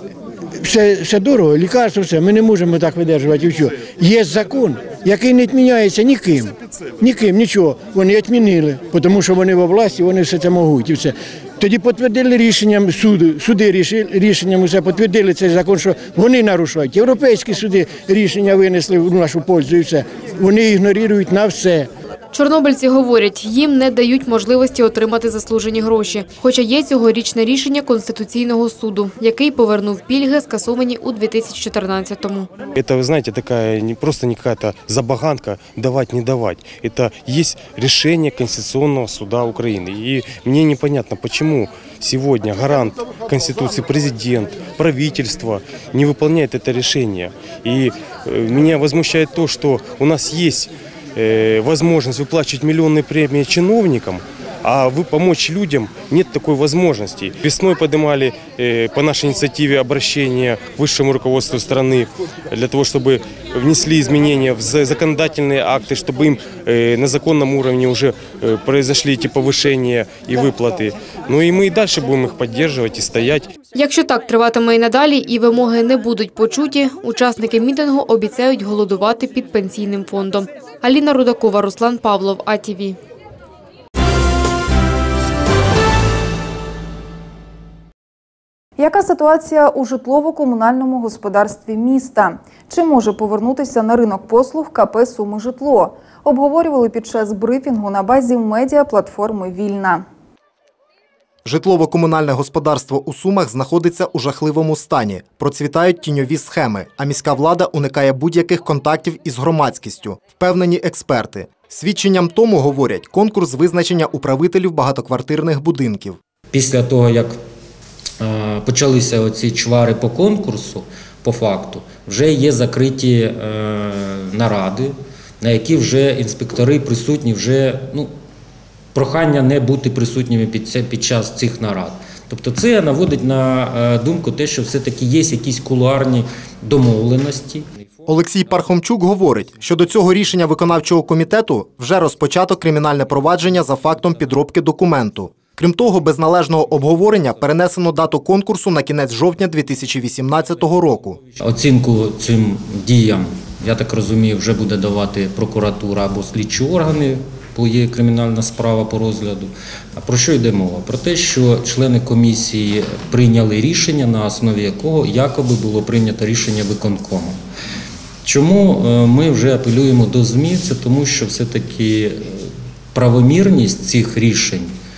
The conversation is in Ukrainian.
все, все дорого, лікарство, все, ми не можемо так видержувати. І все. Є закон, який не відміняється ніким. Ніким, нічого. Вони відмінили, тому що вони в області, вони все це можуть. І все. Тоді підтвердили рішенням суду, суди рішенням усе підтвердили цей закон, що вони нарушають. Європейські суди рішення винесли в нашу пользу і все. Вони ігнорують на все. Чорнобильці говорять, їм не дають можливості отримати заслужені гроші. Хоча є цьогорічне рішення Конституційного суду, який повернув пільги, скасовані у 2014-му. Це, ви знаєте, така не просто не забаганка давати, не давати. Це є рішення Конституційного суду України. І мені непонятно, чому сьогодні гарант Конституції, президент, правительство не виконує це рішення. І е, мене возмущає те, що у нас є Э, возможность выплачивать миллионные премии чиновникам, а вы помочь людям нет такой возможности. Весной поднимали э, по нашей инициативе обращение к высшему руководству страны для того, чтобы внесли изменения в законодательные акты, чтобы им э, на законном уровне уже э, произошли эти повышения и выплаты. Ну и мы и дальше будем их поддерживать і стоять. Якщо так триватиме і надалі, і вимоги не будуть почуті. Учасники мітингу обіцяють голодувати під пенсійним фондом. Аліна Рудакова, Руслан Павлов, АТВ. Яка ситуація у житлово-комунальному господарстві міста? Чи може повернутися на ринок послуг КП «Суми житло? Обговорювали під час брифінгу на базі медіаплатформи Вільна. Житлово-комунальне господарство у Сумах знаходиться у жахливому стані. Процвітають тіньові схеми, а міська влада уникає будь-яких контактів із громадськістю, впевнені експерти. Свідченням тому говорять конкурс визначення управителів багатоквартирних будинків. Після того, як е, почалися оці чвари по конкурсу, по факту, вже є закриті е, наради, на які вже інспектори присутні, вже ну, прохання не бути присутніми під, це- під час цих нарад. Тобто це наводить на е, думку те, що все-таки є якісь кулуарні домовленості. Олексій Пархомчук говорить, що до цього рішення виконавчого комітету вже розпочато кримінальне провадження за фактом підробки документу. Крім того, без належного обговорення перенесено дату конкурсу на кінець жовтня 2018 року. Оцінку цим діям, я так розумію, вже буде давати прокуратура або слідчі органи, є кримінальна справа по розгляду. Про що йде мова? Про те, що члени комісії прийняли рішення, на основі якого якоби було прийнято рішення виконкому. Чому е, ми вже апелюємо до ЗМІ? Це тому, що все-таки е, правомірність цих рішень